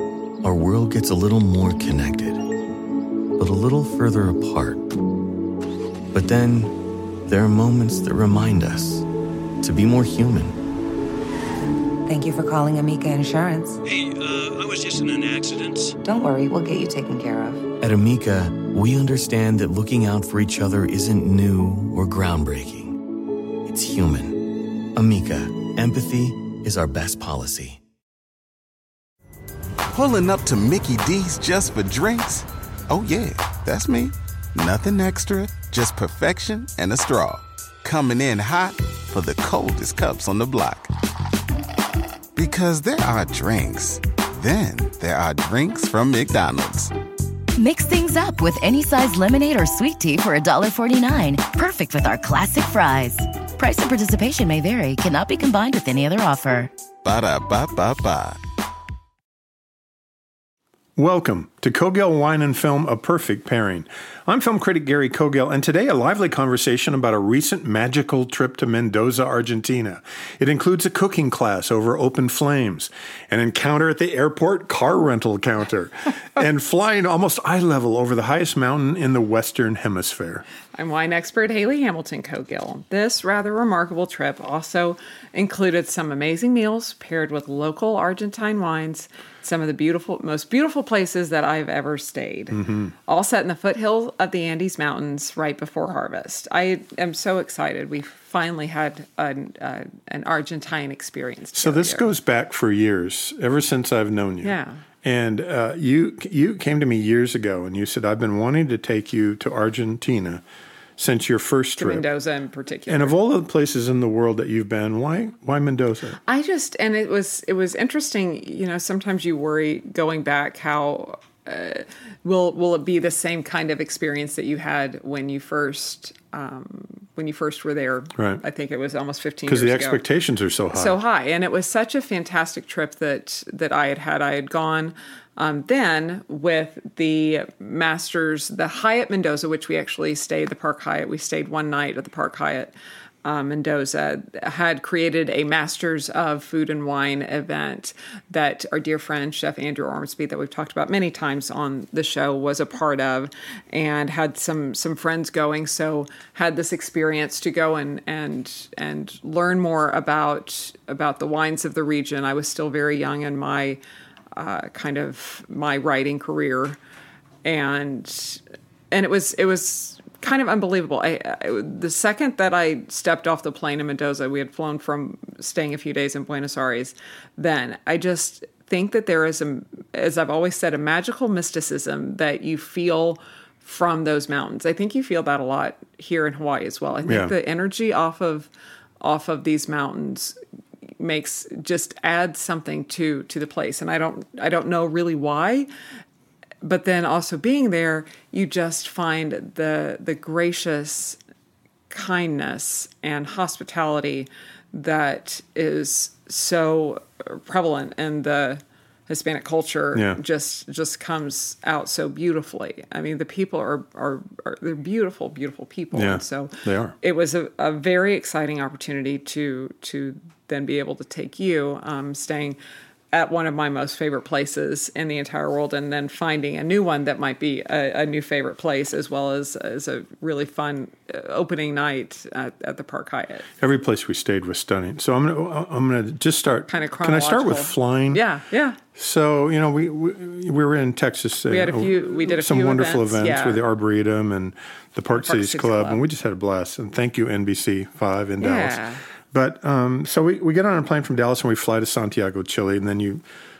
our world gets a little more connected, but a little further apart. But then, there are moments that remind us to be more human. Thank you for calling Amica Insurance. Hey, uh, I was just in an accident. Don't worry, we'll get you taken care of. At Amica, we understand that looking out for each other isn't new or groundbreaking, it's human. Amica, empathy is our best policy. Pulling up to Mickey D's just for drinks? Oh, yeah, that's me. Nothing extra, just perfection and a straw. Coming in hot for the coldest cups on the block. Because there are drinks, then there are drinks from McDonald's. Mix things up with any size lemonade or sweet tea for $1.49. Perfect with our classic fries. Price and participation may vary, cannot be combined with any other offer. Ba da ba ba ba. Welcome to Kogel Wine and Film A Perfect Pairing. I'm film critic Gary Kogel, and today a lively conversation about a recent magical trip to Mendoza, Argentina. It includes a cooking class over open flames, an encounter at the airport car rental counter, and flying almost eye level over the highest mountain in the Western Hemisphere. I'm wine expert Haley Hamilton Cogill. This rather remarkable trip also included some amazing meals paired with local Argentine wines, some of the beautiful, most beautiful places that I've ever stayed, Mm-hmm. all set in the foothill of the Andes Mountains right before harvest. I am so excited. We finally had an, uh, an Argentine experience. So this together. goes back for years, ever since I've known you. Yeah. And uh, you you came to me years ago, and you said I've been wanting to take you to Argentina since your first to trip. Mendoza in particular. And of all the places in the world that you've been, why why Mendoza? I just and it was it was interesting. You know, sometimes you worry going back how uh, will will it be the same kind of experience that you had when you first um, when you first were there? Right. I think it was almost fifteen Because years the ago. expectations are so high. So high, and it was such a fantastic trip that that I had had. I had gone um, then with the Masters, the Hyatt Mendoza, which we actually stayed the Park Hyatt. We stayed one night at the Park Hyatt. uh Mendoza had created a Masters of Food and Wine event that our dear friend Chef Andrew Ormsby, that we've talked about many times on the show, was a part of, and had some some friends going. So had this experience to go and and and learn more about about the wines of the region. I was still very young in my uh, kind of my writing career, and and it was it was kind of unbelievable. I, I the second that I stepped off the plane in Mendoza, we had flown from staying a few days in Buenos Aires. Then I just think that there is a, as I've always said, a magical mysticism that you feel from those mountains. I think you feel that a lot here in Hawaii as well. I think Yeah. the energy off of off of these mountains makes just adds something to to the place and i don't i don't know really why but then also being there you just find the the gracious kindness and hospitality that is so prevalent in the Hispanic culture Yeah. just just comes out so beautifully. I mean, the people are are, are they're beautiful, beautiful people. Yeah, and so they are. It was a, a very exciting opportunity to to then be able to take you um, staying at one of my most favorite places in the entire world, and then finding a new one that might be a, a new favorite place, as well as as a really fun uh, opening night at, at the Park Hyatt. Every place we stayed was stunning. So I'm gonna I'm gonna just start. Kinda Can I start with chronological. flying? Yeah, yeah. So you know we we, we were in Texas. We had a few- we did a some few wonderful events, events, yeah. with the Arboretum and the Park, Cities Cities Club, Club. and we just had a blast. And thank you NBC Five in Yeah. Dallas. But um, so we, we get on a plane from Dallas and we fly to Santiago, Chile, and then you